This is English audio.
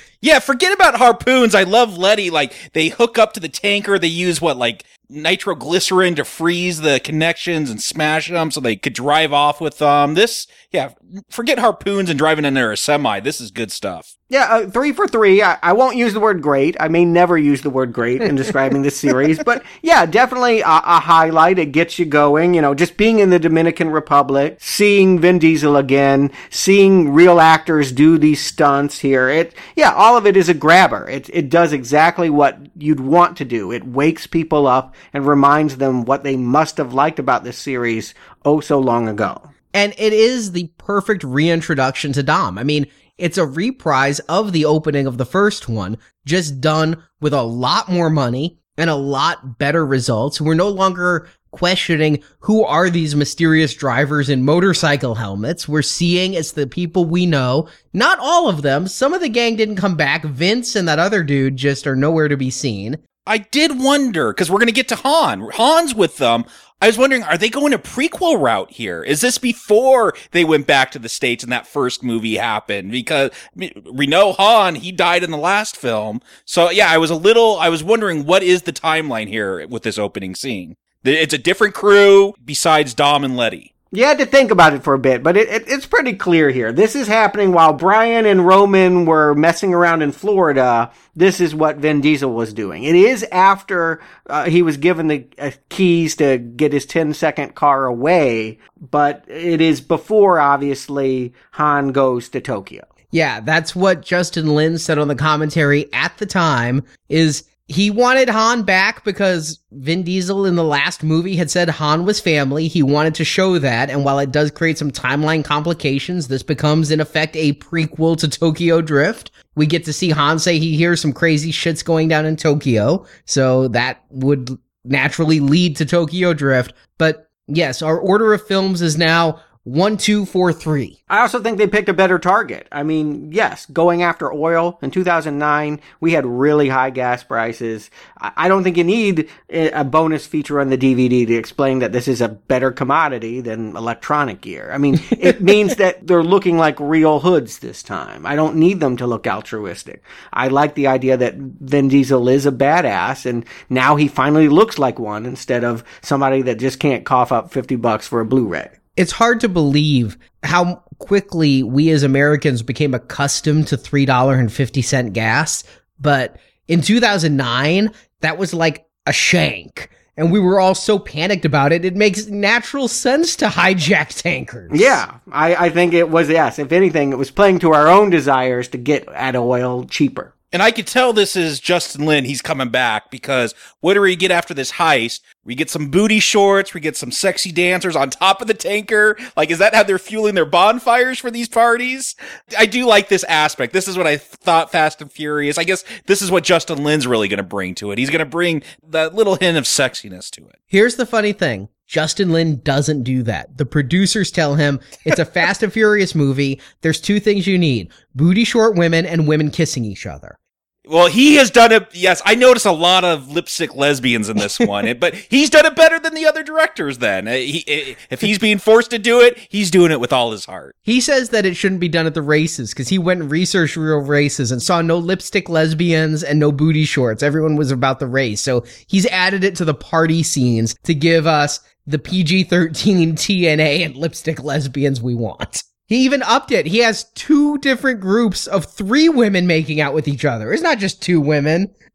Yeah, forget about harpoons. I love Letty. Like they hook up to the tanker. They use what like nitroglycerin to freeze the connections and smash them so they could drive off with them. This, yeah, forget harpoons and driving in there a semi. This is good stuff. Yeah, uh, three for three. I, I, won't use the word great. I may never use the word great in describing this series, but yeah, definitely a, a, highlight. It gets you going. You know, just being in the Dominican Republic, seeing Vin Diesel again, seeing real actors do these stunts here. It, yeah, all of it is a grabber. It, it does exactly what you'd want to do. It wakes people up and reminds them what they must have liked about this series oh so long ago. And it is the perfect reintroduction to Dom. I mean, it's a reprise of the opening of the first one, just done with a lot more money and a lot better results. We're no longer questioning who are these mysterious drivers in motorcycle helmets. We're seeing it's the people we know. Not all of them. Some of the gang didn't come back. Vince and that other dude just are nowhere to be seen. I did wonder because we're going to get to Han. Han's with them. I was wondering, are they going a prequel route here? Is this before they went back to the States and that first movie happened? Because we know Han, he died in the last film. So yeah, I was a little, I was wondering what is the timeline here with this opening scene? It's a different crew besides Dom and Letty. You had to think about it for a bit, but it, it, it's pretty clear here. This is happening while Brian and Roman were messing around in Florida. This is what Vin Diesel was doing. It is after uh, he was given the uh, keys to get his 10 second car away, but it is before, obviously, Han goes to Tokyo. Yeah, that's what Justin Lin said on the commentary at the time is he wanted Han back because Vin Diesel in the last movie had said Han was family. He wanted to show that. And while it does create some timeline complications, this becomes in effect a prequel to Tokyo Drift. We get to see Han say he hears some crazy shits going down in Tokyo. So that would naturally lead to Tokyo Drift. But yes, our order of films is now one, two, four, three. I also think they picked a better target. I mean, yes, going after oil in 2009, we had really high gas prices. I don't think you need a bonus feature on the DVD to explain that this is a better commodity than electronic gear. I mean, it means that they're looking like real hoods this time. I don't need them to look altruistic. I like the idea that Vin Diesel is a badass and now he finally looks like one instead of somebody that just can't cough up 50 bucks for a Blu-ray it's hard to believe how quickly we as Americans became accustomed to $3.50 gas. But in 2009, that was like a shank. And we were all so panicked about it. It makes natural sense to hijack tankers. Yeah, I, I think it was, yes. If anything, it was playing to our own desires to get at oil cheaper. And I could tell this is Justin Lin. He's coming back because what do we get after this heist? We get some booty shorts. We get some sexy dancers on top of the tanker. Like, is that how they're fueling their bonfires for these parties? I do like this aspect. This is what I thought Fast and Furious. I guess this is what Justin Lin's really going to bring to it. He's going to bring that little hint of sexiness to it. Here's the funny thing. Justin Lin doesn't do that. The producers tell him it's a Fast and Furious movie. There's two things you need booty short women and women kissing each other. Well, he has done it. Yes, I notice a lot of lipstick lesbians in this one, but he's done it better than the other directors. Then, Uh, he, eh, if he's being forced to do it, he's doing it with all his heart. He says that it shouldn't be done at the races because he went and researched real races and saw no lipstick lesbians and no booty shorts. Everyone was about the race. So he's added it to the party scenes to give us the PG 13 TNA and lipstick lesbians we want. He even upped it. He has two different groups of three women making out with each other. It's not just two women.